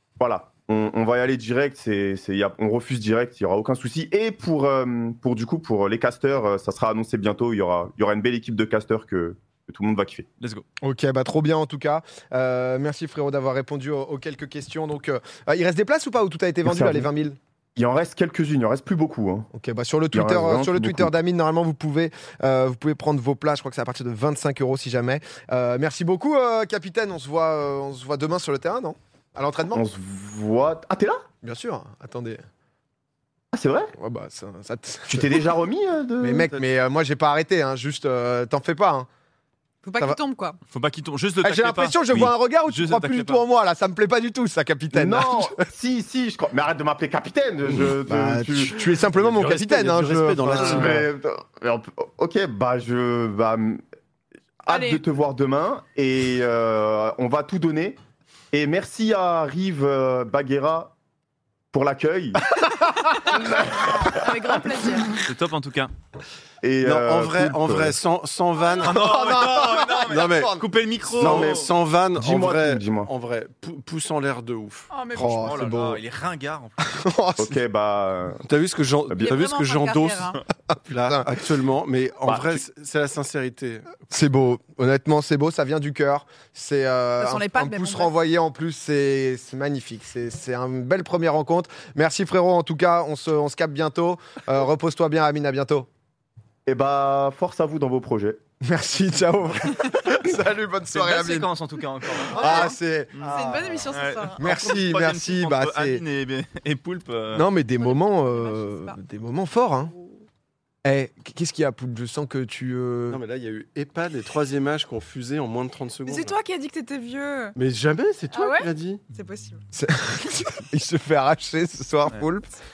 Voilà, on, on va y aller direct, c'est, c'est, y a- on refuse direct, il n'y aura aucun souci. Et pour, euh, pour du coup, pour les casteurs, euh, ça sera annoncé bientôt, il y aura, il y aura une belle équipe de casteurs que, que que tout le monde va kiffer. Let's go. Ok, bah trop bien en tout cas. Euh, merci frérot d'avoir répondu aux, aux quelques questions. Donc, euh, euh, il reste des places ou pas où tout a été Merci vendu là, à les vous. 20 000 Il en reste quelques-unes, il en reste plus beaucoup. hein. Ok, bah sur le Il y en Twitter, reste vraiment sur le beaucoup. Twitter d'Amine, normalement vous pouvez, euh, vous pouvez prendre vos places. Je crois que c'est à partir de 25 euros si jamais. Euh, merci beaucoup, euh, capitaine. On se voit, euh, on se voit demain sur le terrain, non À l'entraînement On se voit. Ah, t'es là Bien sûr. Attendez. Ah, c'est vrai Ouais, bah, ça, ça te- Tu t'es déjà remis euh, de. Mais mec, mais euh, moi j'ai pas arrêté. Hein, juste, euh, t'en fais pas. hein. Faut pas Ça qu'il va. tombe, quoi. Faut pas qu'il tombe. Juste le Ah, j'ai tacler l'impression, pas. que je Oui. vois un regard où tu Juste crois ne plus du taclez tout pas. en moi là. Ça me plaît pas du tout, ça, capitaine. Non, si, si, je crois. Mais arrête de m'appeler capitaine. Je, Bah, tu- tu, tu es simplement Il y a mon du respect, capitaine. il y a hein, du je- respect dans la enfin, Ah, team. mais- mais on peut- ok, bah je. Bah, m- hâte Allez. de te voir demain et euh, on va tout donner. Et merci à Rive euh, Baguera pour l'accueil. Avec grand plaisir. C'est top en tout cas. Et, Non, en euh, vrai, Poulpe, en vrai, sans, sans vanne. Oh, non, non, Non, mais- Oh. Coupez le micro. Oh. Non, mais sans vanne, en Dis-moi, vrai, Poulpe, dis-moi. en vrai, pou- pousse en l'air de ouf. Oh, mais Oh, Oh là c'est là, beau. il est ringard en plus. Oh, c'est- Ok, bah. T'as vu ce que j'en- Il est t'as vu ce vraiment que en train de j'endosse faire, hein. là actuellement, mais en Bah, vrai, tu- c'est- c'est la sincérité. C'est beau, honnêtement, c'est beau, ça vient du cœur. C'est euh, De toute un, façon, on n'est pas un le même pouce endroit. renvoyé en plus, c'est c'est magnifique. C'est c'est une belle première rencontre. Merci frérot, en tout cas, on se, on se capte bientôt. Euh, Repose-toi bien, Amine, à bientôt. Et bah, force à vous dans vos projets. Merci, ciao. Salut, bonne C'est une soirée, belle Amine. séquence en tout cas encore. Ah, c'est. C'est une bonne émission ce Ouais. soir. Merci, Troisième merci. type Bah, entre c'est. Amine et, et Poulpe. euh, Non, mais des Ouais, moments, je sais euh, pas. des moments forts. Hein. Eh, qu'est-ce qu'il y a, Poulpe Je sens que tu. euh, Non mais là, il y a eu EHPAD et troisième âge qui ont fusé en moins de 30 Mais secondes. c'est là. toi qui as dit que t'étais vieux. Mais jamais, c'est toi Ah ouais qui l'as dit. C'est possible. Il se fait arracher ce soir, Ouais. Poulpe.